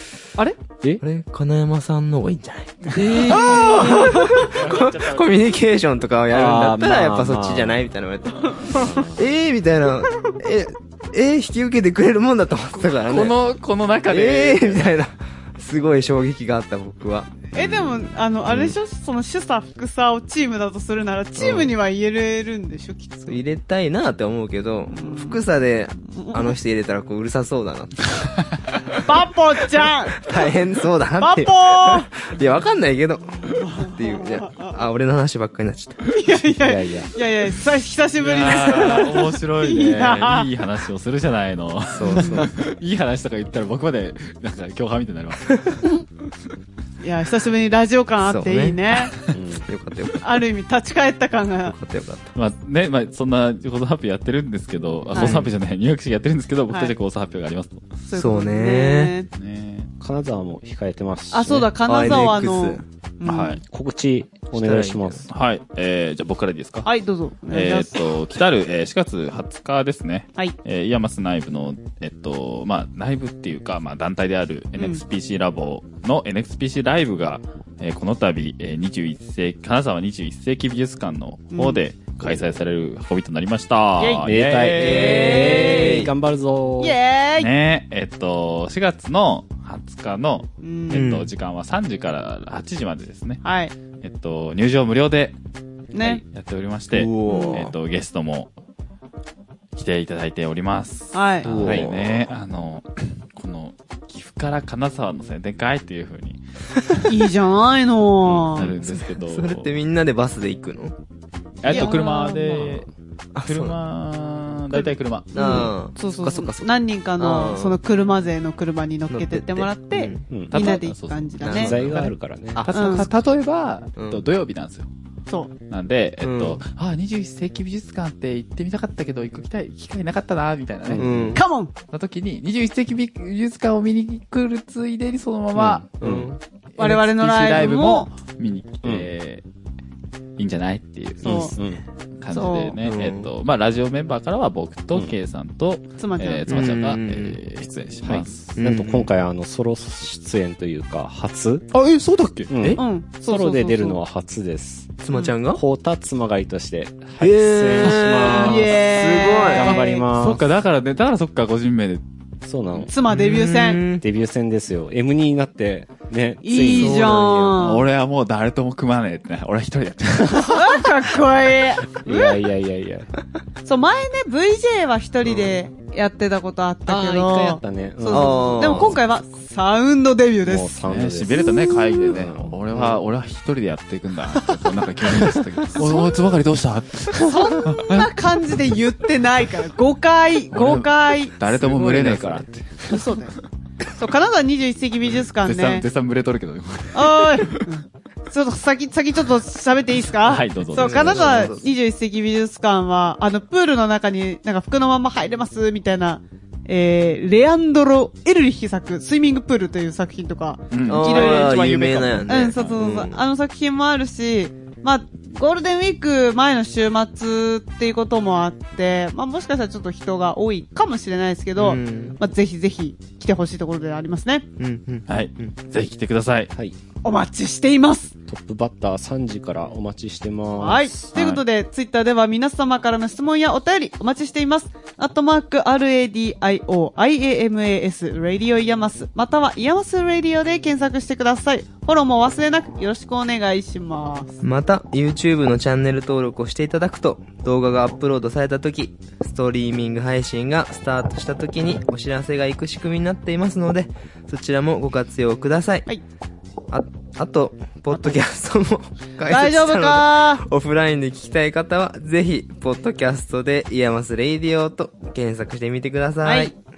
あれあれ金山さんの方がいいんじゃない、コ コミュニケーションとかをやるんだったら、あーやっぱそっちじゃないみたいな言われて。えーみたいな。え、えー引き受けてくれるもんだと思ってたからね。この、この中えで、ーみたいな。すごい衝撃があった僕は。え、でも、あの、あれでしょその主査、副査をチームだとするなら、チームには入れるんでしょきっとそう。入れたいなって思うけど、副査であの人入れたらこううるさそうだなって。 パポちゃん大変そうだなパってポいう。ーいや、わかんないけど。っていうね。あ、俺の話ばっかりになっちゃっいやいやいいやや。いやいや、さ久しぶりいです。やー面白いね。いやーいい話をするじゃないの。た。そうそう。いい話とか言ったら僕まで、なんか、共犯みたいになります。いや、久しぶりにラジオ感あっていいね。そうねよかったよかっある意味、立ち返った感がた。よ。かったよかった。まあね、まあ、そんな、放送発表やってるんですけど、あ、放はい送発表じゃない、入学式やってるんですけど、僕たはちい放送発表がありますと。いことそうね。ね金沢も控えてますし、ね。あ、そうだ、。金沢の。うんはい。告知お願いします。はい。えー、じゃあ僕からでいいですかはい、どうぞ。お願いしえまーっすと、来たる、えー4月20日ですね。はい。えーイヤマス内部の、えっと、まあ、内部っていうか、まあ、団体である NXPC ラボの NXPC ライブが、えーこの度、えー21世紀、金沢21世紀美術館の方で開催される運びとなりました。イエイめでたいエーイ頑張るぞイェーイ、ねえ、えっと、4月の20日の、うんえっうと、ん時間は3時から8時までですね。はい。えっと、入場無料で、ね。やっておりまして、えうおーっと、ゲストも来ていただいております。はい。うおはいね、あの、 この、岐阜から金沢の宣伝会っていう風にいいじゃないのな。るんですけど、それってみんなでバスで行くのえっと、車いやで、あ、そう。車、だいたい車。あーそうそうそっかそっかそっか何人かあーの、その車勢の車に乗っけてってもらっうてん、うん。みんなで行く感じだそう犯そね。う罪があるからね。あたた例えば、うんえっと土曜日なんですよ。そう。なんで、えっうんと、あ、21世紀美術館って行ってみたかったけど、行く機会機会なかったな、みたいなね。うん。カモンの時に、21世紀美術館を見に来るついでに、そのまま、うん。我々のライブも NXPC 見に来て、いいんじゃないっていうそううん。感じでね、そうえっと、まあ、ラジオメンバーからは僕と K さんと、妻ちゃん。えー、妻ちゃんが、えうんー出演します。うんなんと今回あの、ソロ出演というか、初あ、え、そうだっけうんえうん。そうそうそソうそうロで出るのは初です。妻ちゃんがコータつまがりとして、はえーい、出演します。イエーイすごい頑張りそまっか、だからね、だからそっか、個人名でそうなの。妻デビュー戦。うんデビュー戦ですよ。M2 になって、ね、ついいじゃん。俺はもう誰とも組まねえって ね。俺は一人だって。あ かっこいやいやいやいや。いい。そう、前ね、VJ は一人でやってたことあったけああ、ど、一回やったね。そううんそあーうでも今回はサウンドデビューでもうす。サウンドね、ですしびれたね、会議でねう。ん俺は、俺は一人でやっていくんだ。なんか気にしたけ ど。おおい、つばかりどうしたそんな感じで言ってないから、誤解、誤解。誰とも群れねえからって。嘘だよ。そう、金沢21世紀美術館絶賛、ね絶。賛群れとるけどね。おーい。ちょっと先、先ちょっと喋っていいですかはいどうぞそどう、うぞ金沢21世紀美術館は、あの、プールの中になんか服のまま入れます、みたいな、えー、レアンドロ・エルリッヒ作、スイミングプールという作品とか、うんあーいろいろ一番有有名名かもなやうね。ん、そうそうそうそう、んあの作品もあるし、まあ、ゴールデンウィーク前の週末っていうこともあって、まあもしかしたらちょっと人が多いかもしれないですけど、うんまあぜひぜひ来てほしいところでありますね。うんうんはい。ぜひ来てください。はい。お待ちしていますトップバッター3時からお待ちしてます。はい。ということで、ツイッターでは皆様からの質問やお便りお待ちしています。アットマーク、RADIO、IAMAS、イヤマスまたはイヤマスラディオで検索してください。フォローも忘れなくよろしくお願いします。また、YouTube のチャンネル登録をしていただくと、動画がアップロードされた時、ストリーミング配信がスタートした時にお知らせが行く仕組みになっていますので、そちらもご活用ください。はい。あ、あと、ポッドキャストも 開大設丈し夫たのでかオフラインで聞きたい方は、ぜひ、ポッドキャストで、イヤマスレイディオと検索してみてください。はい